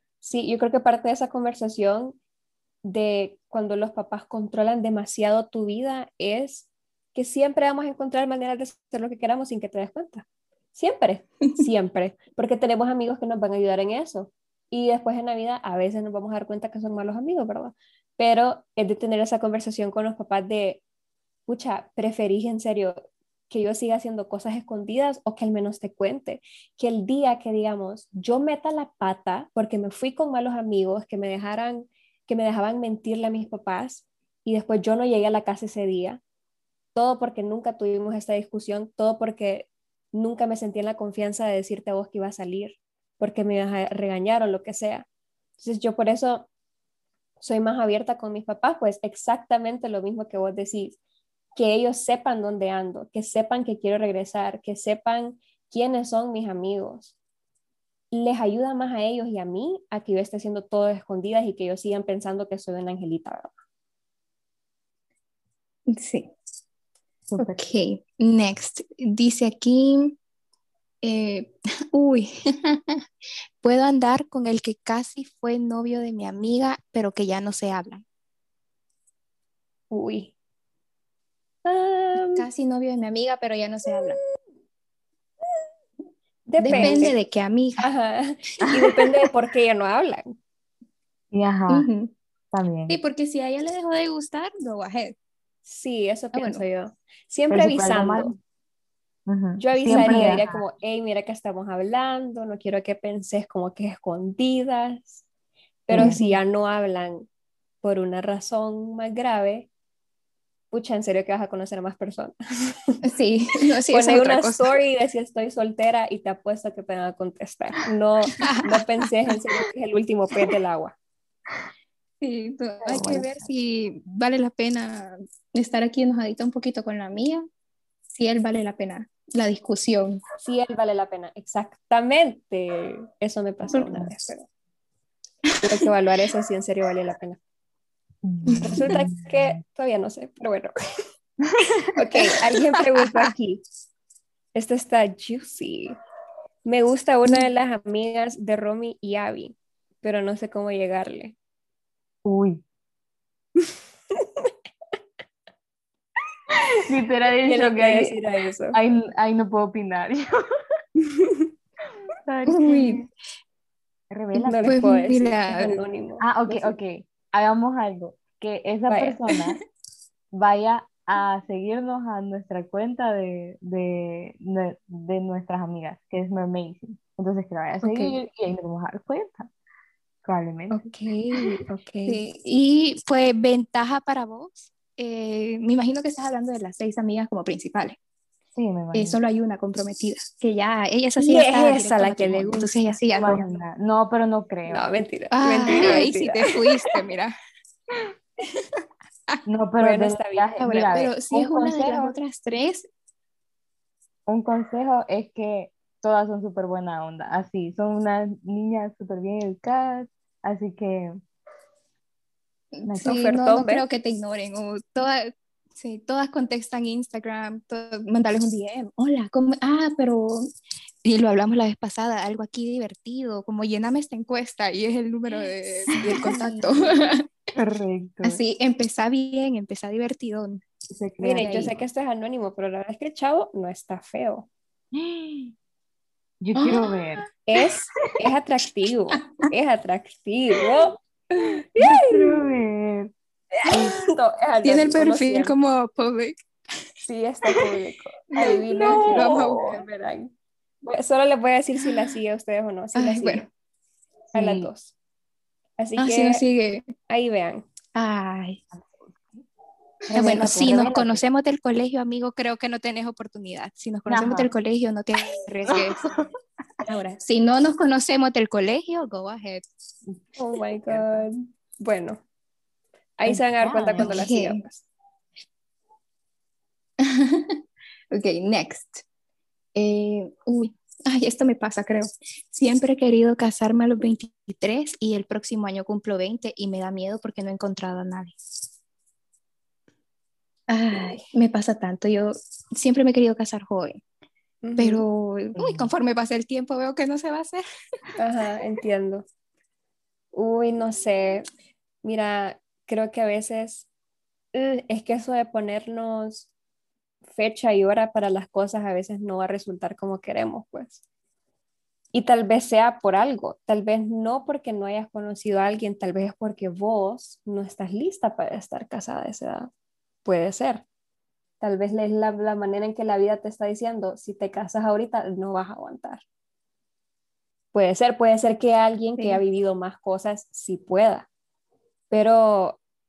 Sí, yo creo que parte de esa conversación de cuando los papás controlan demasiado tu vida es que siempre vamos a encontrar maneras de hacer lo que queramos sin que te des cuenta. Siempre, siempre, porque tenemos amigos que nos van a ayudar en eso. Y después en Navidad a veces nos vamos a dar cuenta que son malos amigos, ¿verdad? Pero es de tener esa conversación con los papás de, pucha, preferís en serio que yo siga haciendo cosas escondidas o que al menos te cuente. Que el día que, digamos, yo meta la pata porque me fui con malos amigos que me dejaran, que me dejaban mentirle a mis papás y después yo no llegué a la casa ese día, todo porque nunca tuvimos esta discusión, todo porque nunca me sentí en la confianza de decirte a vos que iba a salir, porque me ibas lo que sea. Entonces yo por eso soy más abierta con mis papás, pues exactamente lo mismo que vos decís que ellos sepan dónde ando, que sepan que quiero regresar, que sepan quiénes son mis amigos. Les ayuda más a ellos y a mí a que yo esté haciendo todo escondidas y que ellos sigan pensando que soy una angelita, ¿verdad? Sí. Ok, next. Dice aquí, eh, uy, puedo andar con el que casi fue novio de mi amiga, pero que ya no se hablan. Uy, Casi novio de mi amiga, pero ya no se habla. Depende, de qué amiga. Y depende de por qué ya no hablan. Y ajá. También. Sí, porque si a ella le dejó de gustar, go ahead. Sí, eso ah, pienso yo. Siempre avisando. Yo avisaría, diría como, hey, mira que estamos hablando, no quiero que penses como que escondidas, pero si ya no hablan por una razón más grave, pucha, en serio que vas a conocer a más personas. Sí, no, sí, Pone una story de si estoy soltera y te apuesto que te van a contestar. No, no pensé en serio que es el último pez del agua. Sí, hay que ver si vale la pena estar aquí enojadita un poquito con la mía, si él vale la pena la discusión. Si él vale la pena, exactamente. Eso me pasó una vez, pero tengo que evaluar eso si en serio vale la pena. Resulta que todavía no sé, pero bueno. ok, alguien preguntó aquí. Esto está juicy. Me gusta una de las amigas de Romy y Abby, pero no sé cómo llegarle. Uy. Literal, dicho que decir a eso. Ahí, ahí, no puedo opinar. Uy. Revela. No les puedo decir, anónimo. Ah, ok, ok hagamos algo, que esa persona vaya a seguirnos a nuestra cuenta de, de, de, nuestras amigas, que es Mermazing. Entonces que la vaya a seguir y ahí nos vamos a dar cuenta. Probablemente. Ok, ok. Y pues ventaja para vos. Eh, me imagino que estás hablando de las seis amigas como principales. Sí, me imagino. Eh, solo hay una comprometida, que ya ella es así. Y es esa la que le gusta. Entonces ella sí no, pero no creo. No, mentira. Ah, mentira, ahí sí te fuiste, mira. No, pero bueno, está bien. Mira, pero si es una de las otras tres. Un consejo es que todas son súper buena onda, así, son unas niñas súper bien educadas, así que... Sí, no, no creo que te ignoren, o todas, Sí, todas contestan Instagram, mandarles un DM. Hola, ¿cómo? Ah, pero. Y lo hablamos la vez pasada, algo aquí divertido, como llename esta encuesta y es el número de, del contacto. Correcto. Así, empezá bien, empezá divertido. Mire, yo sé que esto es anónimo, pero la verdad es que el chavo no está feo. Yo quiero ver. Es, es atractivo, es atractivo. Yo quiero ver. Tiene el perfil como public. Sí, está público. Adivinen no. vamos a verán. Solo les voy a decir si la sigue a ustedes o no. Si la sigue. Bueno. A las dos. Así ah, que sí, sigue. ahí vean. Ay. bueno, si nos conocemos del colegio, amigo, creo que no tenés oportunidad. Si nos conocemos del colegio, no te arriesgues. Ahora, si no nos conocemos del colegio, go ahead. Oh my God. Bueno, Ahí se van a dar cuenta cuando la sigamos. ok, next. Eh, uy, ay, esto me pasa, creo. Siempre he querido casarme a los 23 y el próximo año cumplo 20 y me da miedo porque no he encontrado a nadie. Ay, me pasa tanto. Yo siempre me he querido casar joven, pero uy, conforme pasa el tiempo veo que no se va a hacer. Ajá, entiendo. Uy, no sé. Mira, creo que a veces eh, es que eso de ponernos fecha y hora para las cosas a veces no va a resultar como queremos, pues. Y tal vez sea por algo, tal vez no porque no hayas conocido a alguien, tal vez es porque vos no estás lista para estar casada a esa edad. Puede ser. Tal vez es la, la manera en que la vida te está diciendo, si te casas ahorita, no vas a aguantar. Puede ser, puede ser que alguien que ha vivido más cosas sí pueda, pero